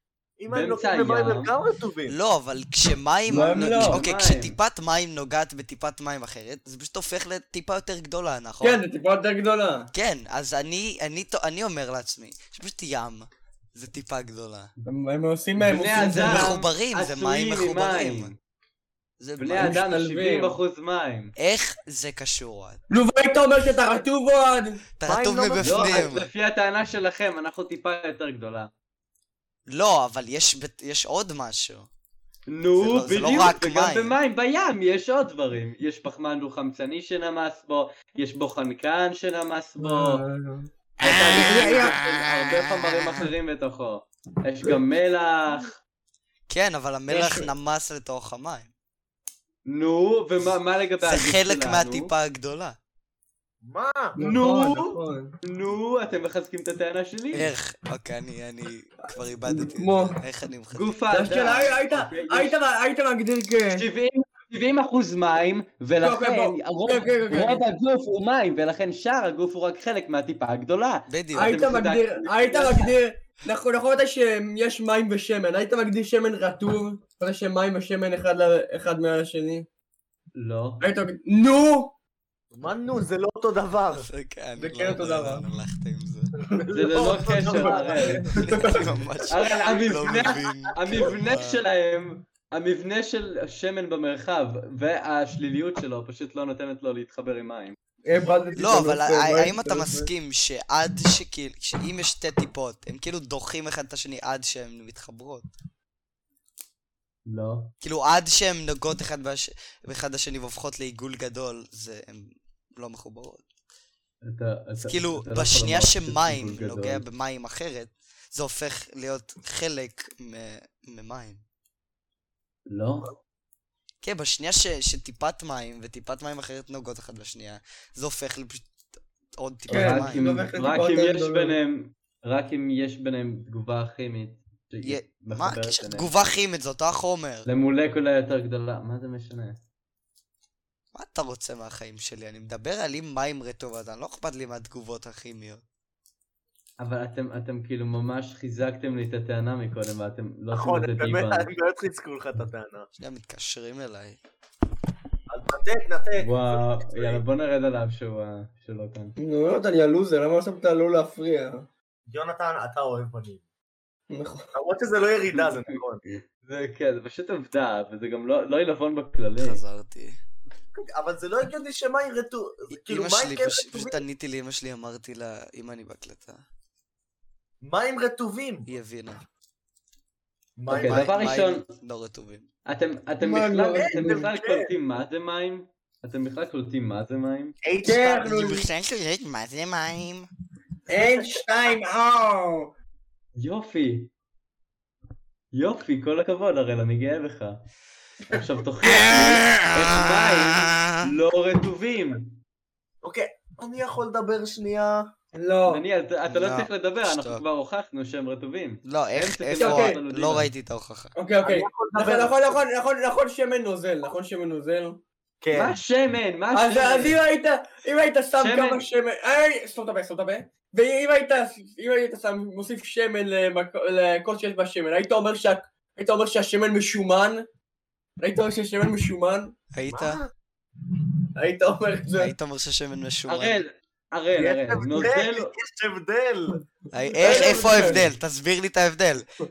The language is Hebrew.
אם הם באמצע נוגעים במים הים. הם גם רטובים. לא, אבל כשמים... אוקיי. מים נוג- לא, אוקיי, מים. כשטיפת מים נוגעת בטיפת מים אחרת, זה פשוט הופך לטיפה יותר גדולה, נכון? כן, זה טיפה יותר גדולה. כן, אז אני, אני, טו- אני אומר לעצמי, שפשוט ים זה טיפה גדולה. הם הם עושים הם בני עושים זה. אדם. בחור- מחוברים, זה מים עשויים מחוברים. ממים. זה בני מים. אדם משתלבים. 70% מים. איך זה קשור? נו, והיית אומר שאתה רטוב אוהד? אתה מים רטוב לא מביאים. לא, מבפנים. אז לפי הטענה שלכם, אנחנו טיפה יותר גדולה. לא, אבל יש בת- יש עוד משהו. זה נו, לא- זה לא בדיוק, רק וגם מים. במים, בים, יש עוד דברים. יש פחמן דו-חמצני שנמס בו, יש בו חנקן שנמס אה, בו, הרבה חומרים אחרים בתוכו. יש גם מלח. כן, אבל המלח יש- נמס לתוך המים. נו, ומה מה לגבי זה הגוף חלק שלנו? מהטיפה הגדולה. מה? נכון, נו. נכון. נו, אתם מחזקים את הטענה שלי. איך? אוקיי, אני אני כבר איבדתי. את זה. מו. איך אני מחזק? גוף אז כן, האדם. היית- היית- היית- היית מגדיר כ... 70 אחוז מים, ולכן אוקיי, בוא. הרוב- אוקיי, אוקיי, אוקיי. רוב הגוף הוא מים, ולכן שאר הגוף הוא רק חלק מהטיפה הגדולה. בדיוק. היית אתם מגדיר, צדקתם. היית מגדיר, נכון, נכון אתה שיש מים ושמן, היית מגדיר שמן רטוב, אתה יודע שמים ושמן אחד ל- אחד מעל השני, לא. היית מגדיר, נו! מה נו? זה לא אותו דבר. אוקיי, אני זה לא כן אותו יודע דבר. לאן הלכת עם זה. לא, זה ללא קשר, הראל. אני ממש הראל, לא המבנה- מבין. המבנה מה. שלהם, המבנה של השמן במרחב והשליליות שלו פשוט לא נותנת לו להתחבר עם מים. איבדתי לא, את אבל הנושא, ה- לא האם אתה הייתי- מסכים שעד שכאילו, שאם יש שתי טיפות, הם כאילו דוחים אחד את השני עד שהן מתחברות? לא. כאילו עד שהן נוגעות אחד בש- באחד השני והופכות לעיגול גדול, זה הן לא מחוברות. אז כאילו, לא בשנייה שמים נוגע במים אחרת, זה הופך להיות חלק מ- ממים. לא. כן, בשנייה ש- שטיפת מים וטיפת מים אחרת נוגעות אחת לשנייה, זה הופך לפשוט עוד טיפת כן, רק מים. אם- רק הופך לטיפה אם יש יותר גדולה. ביניהם, רק אם יש ביניהם תגובה כימית. שהיא יה- מה מחברת הקשר? ביניהם. תגובה כימית, זה אותו החומר. למולקולה יותר גדולה, מה זה משנה? מה אתה רוצה מהחיים שלי? אני מדבר על אם מים רטובות, אני לא אכפת לי מהתגובות הכימיות. אבל אתם, אתם כאילו ממש חיזקתם לי את הטענה מקודם ואתם לא נכון, עושים הם את זה באמת דיבה. הם באמת חיזקו לך את הטענה. שנייה מתקשרים אליי. אז נתק, נתק. וואו, יאללה בוא נרד עליו שהוא ה- שהוא לא כאן. נו, יונתן, יא לוזר, למה שמת לא להפריע? יונתן, אתה אוהב בנים. נכון. למרות שזה לא ירידה, זה נכון. זה כן, זה פשוט עובדה, וזה גם לא לא עילבון בכללי. חזרתי. אבל זה לא הגיוני שמים רטוב. זה כאילו אמא מים שלי, כן פש- רטובים. פשוט עניתי לאמא שלי, אמרתי לה, אמא אני בהקלטה. מים רטובים. היא הבינה. אוקיי, מים דבר מים ראשון- לא רטובים. אתם אתם מה, בכלל לא, אתם זה בכלל כן. קולטים מה זה מים? אתם בכלל קולטים מה זה מים? H2. כן, אה. אני בכלל שואלת מה זה מים? H2O! יופי. יופי, כל הכבוד הראל, אני גאה בך. עכשיו תוכיח לי איך מים לא רטובים. אוקיי, אני יכול לדבר שנייה? לא. דניאל, אתה אתה לא לא, צריך לדבר, אנחנו שתוק. כבר הוכחנו שהם רטובים. לא, איך, אוקיי, איפה, אוקיי. לא ראיתי את ההוכחה. אוקיי, אוקיי. אני יכול נכון, לדבר? נכון, נכון, נכון, נכון, שמן נוזל, נכון, שמן נוזל. כן. מה שמן? מה אז אז שמן? אם היית, אם היית שם שמן. כמה שמן, איי, סתום את הפה, סתום את הפה, ואם היית, אם היית שם, מוסיף שמן למק- לכל שיש בה שמן, היית אומר שה- היית אומר שהשמן משומן? היית אומר שהשמן משומן? היית? מה? היית אומר את זה? היית אומר ששמן משומן? הראל, הראל, לא- יש הראל, הבדל, נוזל, יש הבדל. הי- איך, אה, איפה אה, ההבדל? תסביר לי את ההבדל.